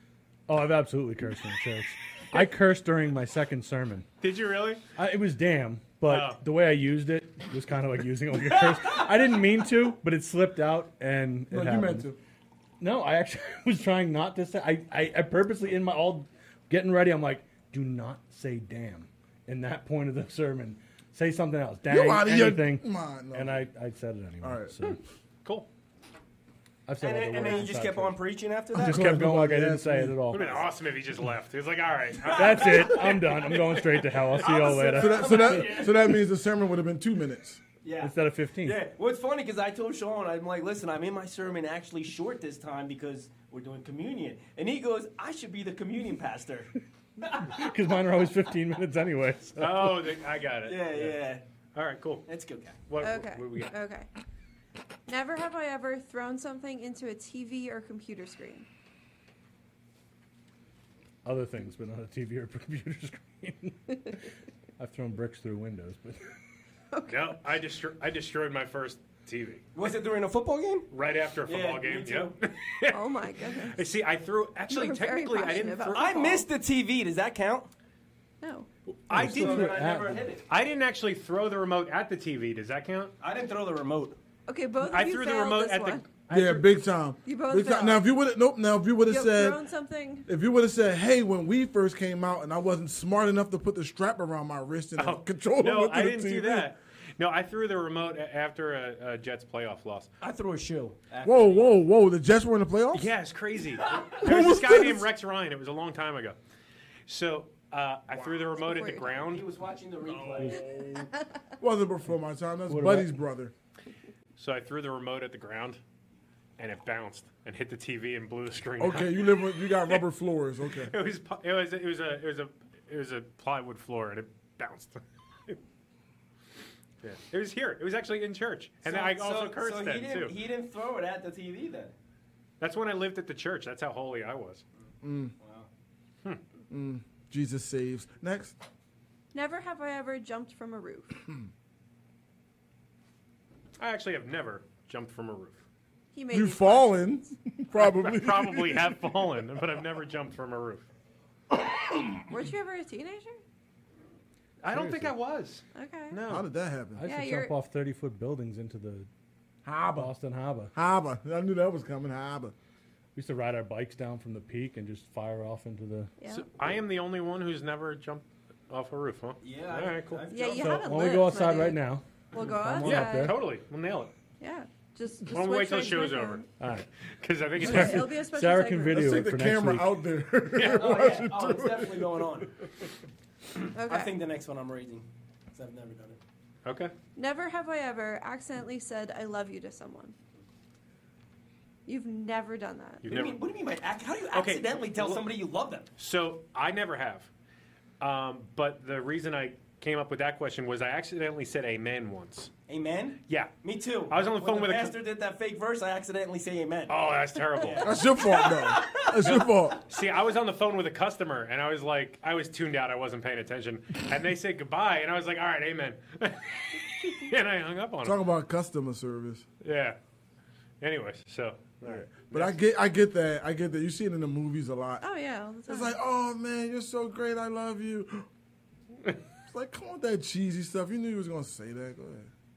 Oh, I've absolutely cursed in church. I cursed during my second sermon. Did you really? I, it was damn, but Oh. the way I used it was kind of like using it like a curse. I didn't mean to, but it slipped out and it No, you happened. meant to. No, I actually was trying not to say. I, I, I purposely in my all getting ready. I'm like, do not say damn in that point of the sermon. Say something else. Dang, You out of your anything. mind, no. And I, I said it anyway. All right. So Cool. I've said And, all then- the and words then you just inside kept church. on preaching after that. Just kept going like I didn't Yes, say it man. at all. Would have been awesome if he just left. He was like, all right. That's it. I'm done. I'm going straight to hell. I'll see y'all So later. that, so that, so that means the sermon would have been two minutes. Yeah. Instead of 15. Yeah. Well, it's funny because I told Sean, I'm like, listen, I made my sermon actually short this time because we're doing communion, and he goes, I should be the communion pastor. Because mine are always 15 minutes anyway. So. Oh, the, I got it. yeah, yeah. All right, cool. That's good guy. What, Okay. what, do we got? Okay. Never have I ever thrown something into a TV or computer screen. Other things, but not a TV or computer screen. I've thrown bricks through windows, but No, I, destro- I destroyed my first TV Was it during a football game? right after a Yeah, football me game. too. Yep. Oh my goodness. I see. I threw. Actually, were very technically, I passionate didn't. about Throw, I football. missed the TV. Does that count? No. I still didn't. threw it at them. it. I didn't actually throw the remote at the TV. Does that count? I didn't throw the remote. Okay, both of I you threw the failed remote this at one. the. I yeah, threw- big time. You both Big time. failed. Now if you would have nope, now if you would have You've said thrown something. if you would have said, "Hey, when we first came out, and I wasn't smart enough to put the strap around my wrist and Oh, control it No, with I the didn't TV. do that. No, I threw the remote a- after a, a Jets playoff loss. I threw a shoe. After. Whoa, whoa, whoa! The Jets were in the playoffs. Yeah, it's crazy. There was this guy named Rex Ryan. It was a long time ago. So uh, I threw the remote at Before the your He ground. was watching the Oh. replay. wasn't before my time. That's What Buddy's about- brother. So I threw the remote at the ground, and it bounced and hit the TV and blew the screen. out. Okay, you live with you got rubber floors. Okay, It was pu- it was it was a it was a it was a plywood floor and it bounced. yeah. It was here. It was actually in church, and I also cursed so then he too. didn't, He didn't throw it at the TV then. That's when I lived at the church. That's how holy I was. Jesus saves. Next, Never have I ever jumped from a roof. I actually have never jumped from a roof. He made you these fallen probably. I probably have fallen, but I've never jumped from a roof. questions. Weren't you ever a teenager? I don't think I was. Okay. How No. did that happen? I used Yeah, to you're- jump off 30 foot buildings into the Haba, Boston Harbor. Haba. I knew that was coming. Haba. We used to ride our bikes down from the peak and just fire off into the. Yeah. So I am the only one who's never jumped off a roof, huh? Yeah. All right, cool. I've yeah, jumped- you So haven't why don't we lived, go my outside right dude. now? We'll go I'm outside. on up Yeah. there. Totally. We'll nail it. Just, just Why don't we wait switch till rooms show's with over? him. All right. Because I think it's It'll be a special Sarah can segment. video Let's take it for the next camera week. out there. Oh, yeah. oh, it's definitely going on. Okay. I think the next one I'm raising. 'cause I've never done it. okay. Never have I ever accidentally said I love you to someone. You've never done that. What You've do you never mean? What do you mean by ac- how do you Okay. accidentally tell somebody you love them? So I never have. Um, but the reason I came up with that question was I accidentally said amen once. Amen. Yeah. Me too. I was on the when phone the with a- pastor did that fake verse. I accidentally say amen. Oh, that's terrible. That's your fault, though. That's your fault. See, I was on the phone with a customer and I was like, I was tuned out. I wasn't paying attention. And they said goodbye. And I was like, all right, amen. and I hung up on Talk them. about customer service. Yeah. Anyways, so. But I get, I get that. I get that. You see it in the movies a lot. Oh yeah, all the time. It's like, oh man, you're so great. I love you. It's like, come on, with that cheesy stuff. You knew you was gonna say that. Go ahead.